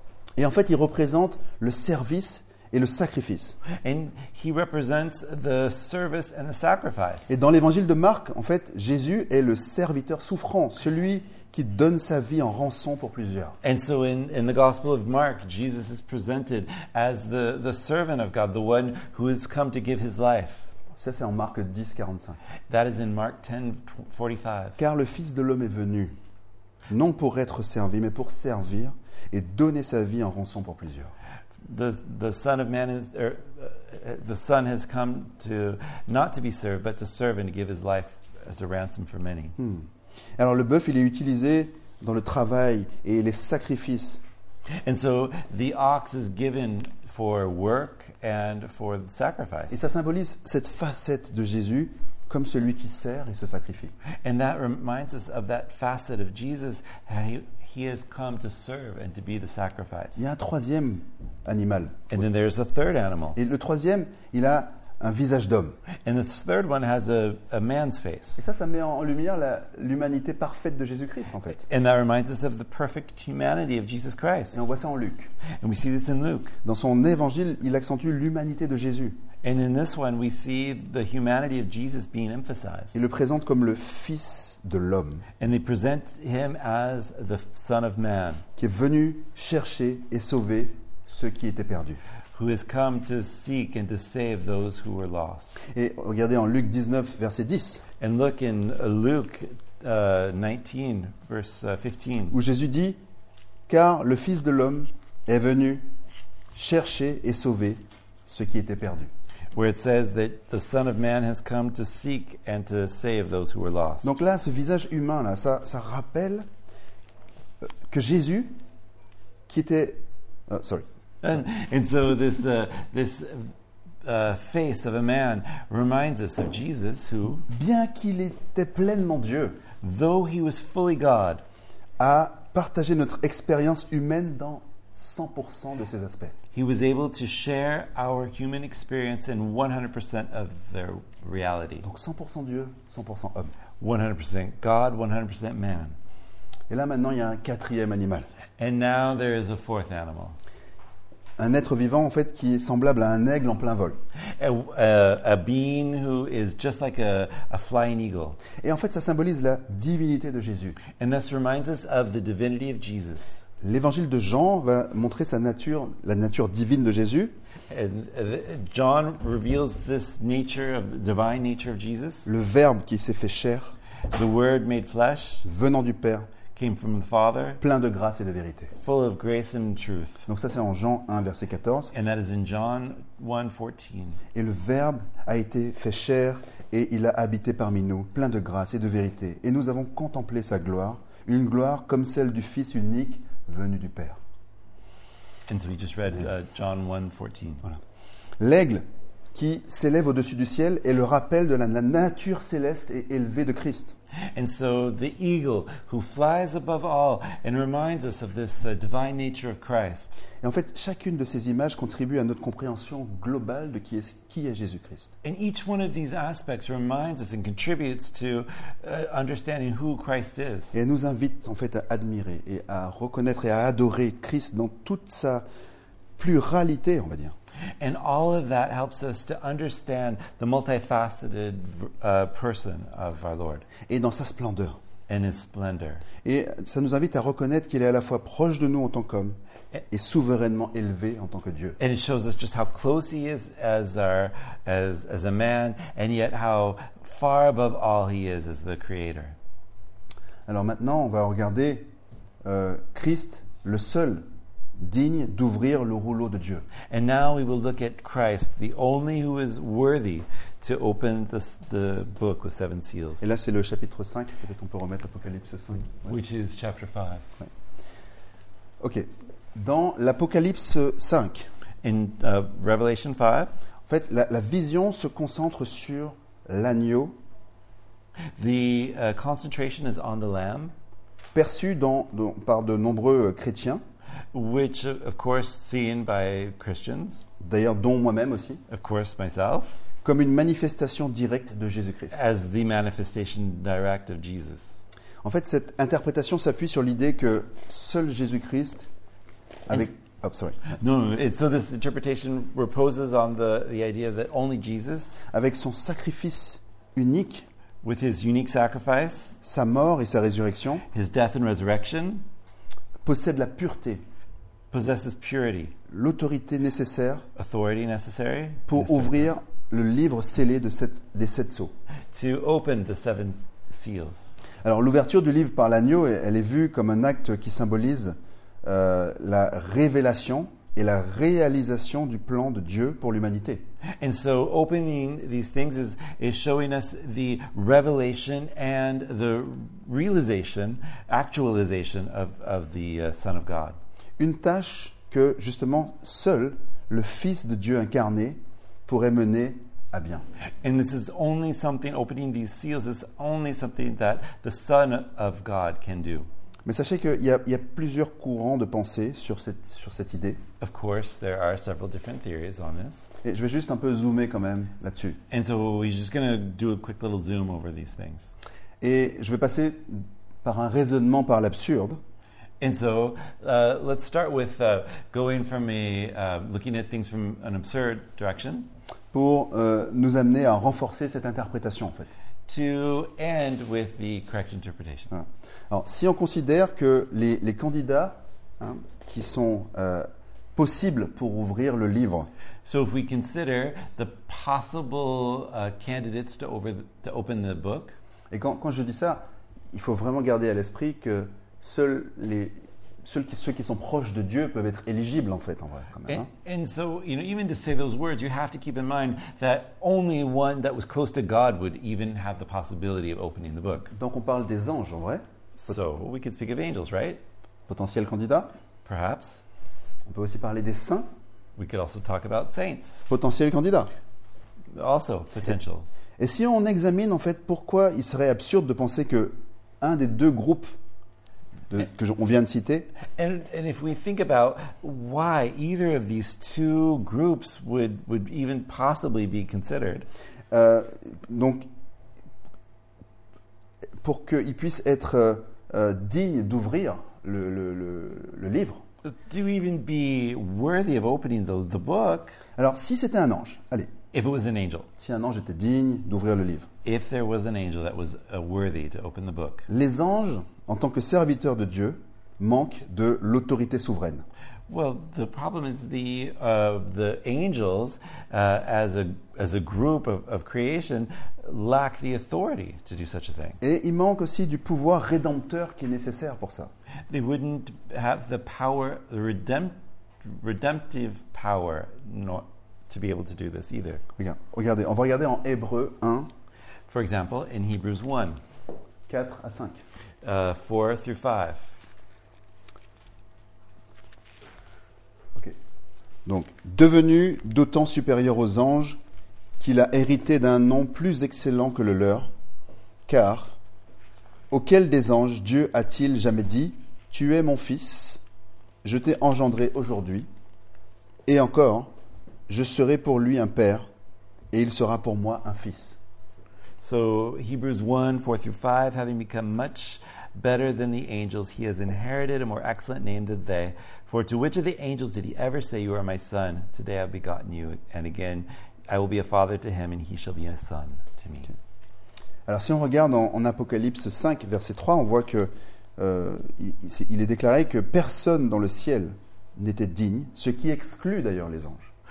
Et en fait, il représente le service et le sacrifice. and he represents the service and the sacrifice. Et dans l'évangile de Marc, en fait, Jésus est le serviteur souffrant, celui qui donne sa vie en rançon pour plusieurs. And so in, in the Gospel of Mark, Jesus is presented as the, the servant of God, the one who has come to give his life. Ça, c'est en Marc 10, 45. That is in Mark 10 45. Car le Fils de l'homme est venu, non pour être servi, mais pour servir et donner sa vie en rançon pour plusieurs. the the son of man is or, uh, the son has come to not to be served but to serve and to give his life as a ransom for many Hmm. Alors le bœuf, il est utilisé dans le travail et les sacrifices. and so the ox is given for work and for the Et sacrifice ça symbolise cette facette de Jésus comme celui qui sert et se sacrifie. and that reminds us of that facet of jesus that he, he has come to serve and to be the sacrifice Il y a un troisième animal. and then there's a third animal Et le troisième, il a un visage d'homme. and this third one has a, a man's face Et ça, ça met en lumière la- l'humanité parfaite de Jésus-Christ, en fait. and that reminds us of the perfect humanity of jesus christ Et on voit ça en Luc. and we see this in luke Dans son évangile, il accentue l'humanité de Jésus. And in this one, we see the humanity of Jesus being emphasized. Il le présente comme le Fils de l'homme, and they present him as the Son of Man, qui est venu chercher et sauver ceux qui étaient perdus. who has come to seek and to save those who were lost. Et regardez en Luc 19, verset 10, And look in uh, Luke uh, 19, verse uh, 15, où Jésus dit, Car le Fils de l'homme est venu chercher et sauver ceux qui étaient perdus. where it says that the Son of Man has come to seek and to save those who were lost. Donc là, ce visage humain, là, ça, ça rappelle euh, que Jésus, qui était... euh, sorry. And, and so this, uh, this uh, face of a man reminds us of Jesus, who, Bien qu'il était pleinement Dieu, though he was fully God, a partagé notre expérience humaine dans 100% de ses aspects. he was able to share our human experience in 100% of their reality. Donc 100% Dieu, 100% homme. 100% God, 100% man. Et là maintenant, il y a un quatrième animal. And now there is a fourth animal. Un être vivant, en fait, qui est semblable à un aigle en plein vol. A, a, a being who is just like a, a flying eagle. Et en fait, ça symbolise la divinité de Jésus. And this reminds us of the divinity of Jesus. L'évangile de Jean va montrer sa nature, la nature divine de Jésus. And uh, John reveals this nature of the divine nature of Jesus. Le Verbe qui s'est fait chair, The Word made flesh venant du Père, came from the Father, plein de grâce et de vérité. full of grace and truth. Donc ça, c'est en Jean 1, verset 14. And that is in John 1 Et le Verbe a été fait chair et il a habité parmi nous, plein de grâce et de vérité. Et nous avons contemplé sa gloire, une gloire comme celle du Fils unique venu du Père. And so we just read uh, John 1 L'aigle qui s'élève au-dessus du ciel est le rappel de la la nature céleste et élevée de Christ. And so the eagle who flies above all and reminds us of this uh, divine nature of Christ. Et en fait, chacune de ces images contribue à notre compréhension globale de qui est, qui est Jésus-Christ. And each one of these aspects reminds us and contributes to uh, understanding who Christ is. Et elle nous invite en fait à admirer et à reconnaître et à adorer Christ dans toute sa pluralité, on va dire. And all of that helps us to understand the multifaceted uh, person of our Lord et dans sa splendeur. and his splendor. Et ça nous invite à reconnaître qu'il est à la fois proche de nous en tant qu'homme et souverainement élevé en tant que Dieu. And it shows us just how close he is as, our, as, as a man, and yet how far above all he is as the Creator. Alors maintenant, on va regarder euh, Christ, le seul digne d'ouvrir le rouleau de Dieu. And now we will look at Christ, the only who is worthy to open this, the book with seven seals, Et là, c'est le chapitre 5. Peut-être on peut remettre l'Apocalypse 5. Ouais. which is chapter 5. Ok. Dans l'Apocalypse 5, In uh, Revelation 5, en fait, la, la vision se concentre sur l'agneau the uh, concentration is on the Lamb, perçu dans- dans- par de nombreux euh, chrétiens, which, uh, of course, seen by Christians, d'ailleurs dont moi-même aussi, of course, myself, comme une manifestation directe de Jésus-Christ. as the manifestation direct of Jesus. En fait, cette interprétation s'appuie sur l'idée que seul Jésus-Christ, avec... Oh, sorry. No, no, it's, so this interpretation reposes on the, the idea that only Jesus, avec son sacrifice unique, with his unique sacrifice, sa mort et sa résurrection, his death and resurrection, possède la pureté, possesses purity, l'autorité nécessaire authority necessary pour Necessary. ouvrir le livre scellé de sept- des sept sceaux. to open the seven seals. Alors l'ouverture du livre par l'agneau, elle est vue comme un acte qui symbolise euh, la révélation et la réalisation du plan de Dieu pour l'humanité. And so opening these things is, is showing us the revelation and the realization, actualization of, of the uh, Son of God. Une tâche que justement seul le Fils de Dieu incarné pourrait mener à bien. And this is only something, opening these seals is only something that the Son of God can do. Mais sachez qu'il y, a- il y a plusieurs courants de pensée sur cette, sur cette idée. Of course, there are several different theories on this. Et je vais juste un peu zoomer quand même là-dessus. And so we're just going to do a quick little zoom over these things. Et je vais passer par un raisonnement par l'absurde And so uh, let's start with uh, going from a uh, looking at things from an absurd direction pour euh, nous amener à renforcer cette interprétation en fait. to end with the correct interpretation. Voilà. Hein. Alors, si on considère que les, les candidats hein, qui sont euh, possibles pour ouvrir le livre, So if we consider the possible uh, candidates to over to open the book, et quand, quand je dis ça, il faut vraiment garder à l'esprit que seuls, les, seuls qui, ceux qui sont proches de Dieu peuvent être éligibles, en fait, en vrai, quand même. and, hein. and so you know, even to say those words, you have to keep in mind that only one that was close to God would even have the possibility of opening the book. Donc on parle des anges, en vrai, So we could speak of angels, right? potentiels candidats. Perhaps On peut aussi parler des saints, we could also talk about saints, potentiels candidats. also potentials. Et si on examine en fait pourquoi il serait absurde de penser que un des deux groupes de- que je- on vient de citer And, and if we think about why either of these two groups would, would even possibly be considered, Euh, donc, pour qu'ils puissent être euh, euh, dignes d'ouvrir le, le- le- le livre. to even be worthy of opening the, the book, Alors, si c'était un ange, allez, if it was an angel, si un ange était digne d'ouvrir le livre, if there was an angel that was uh, worthy to open the book, les anges, en tant que serviteurs de Dieu, manquent de l'autorité souveraine. well, the problem is the, uh, the angels, uh, as, a, as a group of, of creation, lack the authority to do such a thing. Et ils manquent aussi du pouvoir rédempteur qui est nécessaire pour ça. They wouldn't have the power, the redempt, redemptive power, not to be able to do this either. Regarde- regardez, on va regarder en Hébreu 1, For example, in Hebrews 1 4 à 5. uh, 4 through 5. Donc, devenu d'autant supérieur aux anges qu'il a hérité d'un nom plus excellent que le leur, car auquel des anges Dieu a-t-il jamais dit Tu es mon fils, je t'ai engendré aujourd'hui, et encore, je serai pour lui un père, et il sera pour moi un fils. So, Hebrews 1 4 through 5, having become much better than the angels, he has inherited a more excellent name than they. For to which of the angels did he ever say, You are my son? Today I've begotten you. And again, I will be a father to him, and he shall be a son to me. Alors si on regarde en, en Apocalypse 5, verset 3, on voit que euh, il, il- c'est- il est déclaré que personne dans le ciel n'était digne, ce qui exclut d'ailleurs les anges.